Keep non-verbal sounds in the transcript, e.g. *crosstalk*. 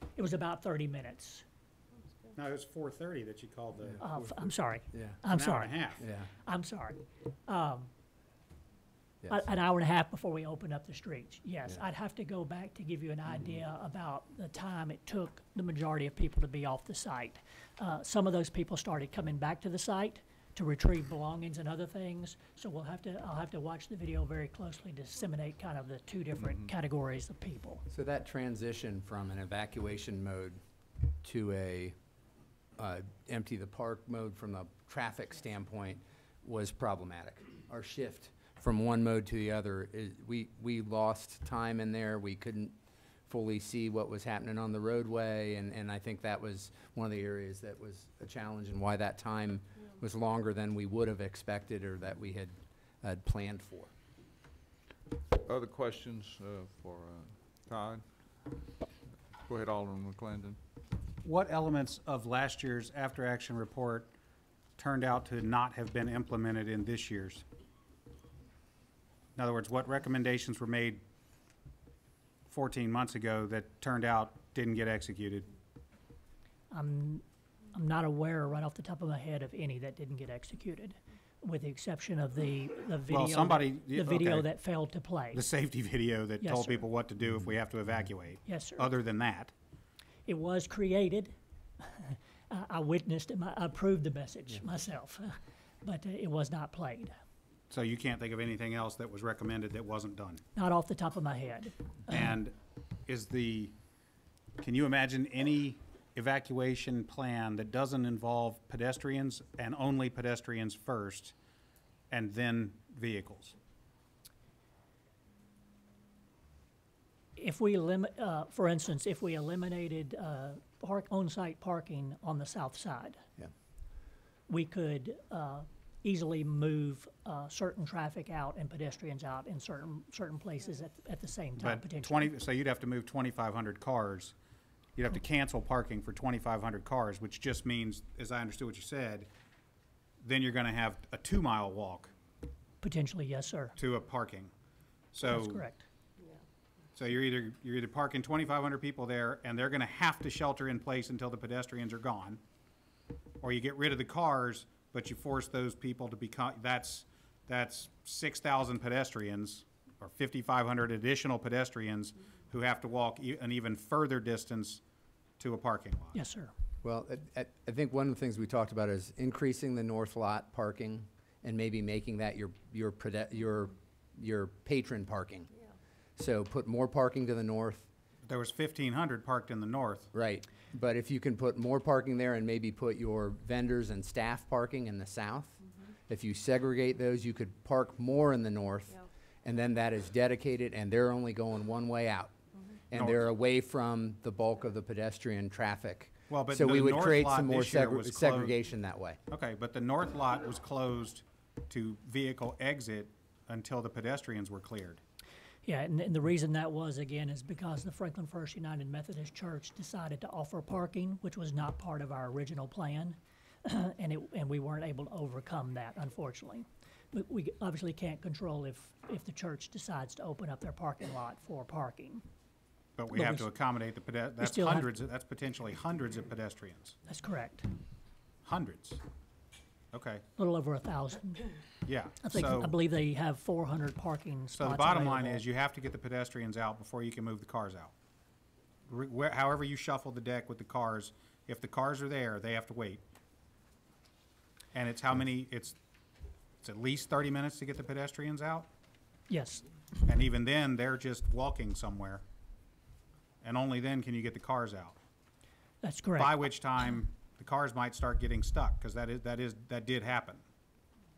it was about thirty minutes. No, it was four thirty that you called the, Uh, f- I'm sorry. Yeah, I'm an hour sorry. and a half. yeah, I'm sorry. Um, yes. A- An hour and a half before we opened up the streets, yes. Yeah. I'd have to go back to give you an Mm-hmm. idea about the time it took the majority of people to be off the site. Uh, Some of those people started coming back to the site to retrieve belongings and other things, so we'll have to, I'll have to watch the video very closely to disseminate kind of the two Mm-hmm. different categories of people. So that transition from an evacuation mode to a uh, empty the park mode from the traffic standpoint was problematic. Our shift from one mode to the other, is- we, we lost time in there. We couldn't fully see what was happening on the roadway, and, and I think that was one of the areas that was a challenge and why that time was longer than we would have expected or that we had, had planned for. other questions uh, for uh, Todd? Go ahead, Alderman McClendon. What elements of last year's after-action report turned out to not have been implemented in this year's? In other words, what recommendations were made fourteen months ago that turned out didn't get executed? I'm not aware right off the top of my head of any that didn't get executed, with the exception of the, the video. that- somebody- The video okay. that failed to play. The safety *laughs* video that Yes, told sir. people what to do if we have to evacuate? Yes, sir. Other than that? It was created. *laughs* I I witnessed it, my- I approved the message myself, *laughs* but uh, it was not played. So you can't think of anything else that was recommended that wasn't done? Not off the top of my head. And is the, can you imagine any evacuation plan that doesn't involve pedestrians and only pedestrians first and then vehicles? If we limit, uh, for instance, if we eliminated, uh, park, on-site parking on the south side, Yeah. we could, uh, easily move, uh, certain traffic out and pedestrians out in certain, certain places at, at the same time But potentially. twenty, so you'd have to move twenty-five hundred cars. You'd Oh. have to cancel parking for twenty-five hundred cars, which just means, as I understood what you said, then you're gonna have a two-mile walk Potentially, yes, sir. to a parking. So. That's correct. So you're either, you're either parking twenty-five hundred people there, and they're gonna have to shelter in place until the pedestrians are gone. Or you get rid of the cars, but you force those people to become, that's, that's six thousand pedestrians, or fifty-five hundred additional pedestrians who have to walk e- an even further distance to a parking lot. Yes, sir. Well, I- I I think one of the things we talked about is increasing the north lot parking and maybe making that your, your, prede- your, your patron parking. So put more parking to the north, There was fifteen hundred parked in the north. right, but if you can put more parking there and maybe put your vendors and staff parking in the south, if you segregate those, you could park more in the north, Yep. and then that is dedicated, and they're only going one way out. And they're away from the bulk of the pedestrian traffic. Well, but So the we would north create lot some more this year segre- was closed. segregation that way. Okay, but the north lot was closed to vehicle exit until the pedestrians were cleared. Yeah, and, and the reason that was, again, is because the Franklin First United Methodist Church decided to offer parking, which was not part of our original plan, *clears throat* and it, and we weren't able to overcome that, unfortunately. But we obviously can't control if, if the church decides to open up their parking lot for parking. But we But have we to s- accommodate the pede, that's still have- hundreds, of- that's potentially hundreds of pedestrians, That's correct. hundreds. Okay, A little over a thousand. yeah. I think, I So, believe they have four hundred parking spots so the bottom line available. is you have to get the pedestrians out before you can move the cars out. Re- where- However you shuffle the deck with the cars, if the cars are there, they have to wait. And it's how many, it's, it's at least thirty minutes to get the pedestrians out? Yes, And even then, they're just walking somewhere. And only then can you get the cars out. that's by correct. which time the cars might start getting stuck, because that is, that is, that did happen.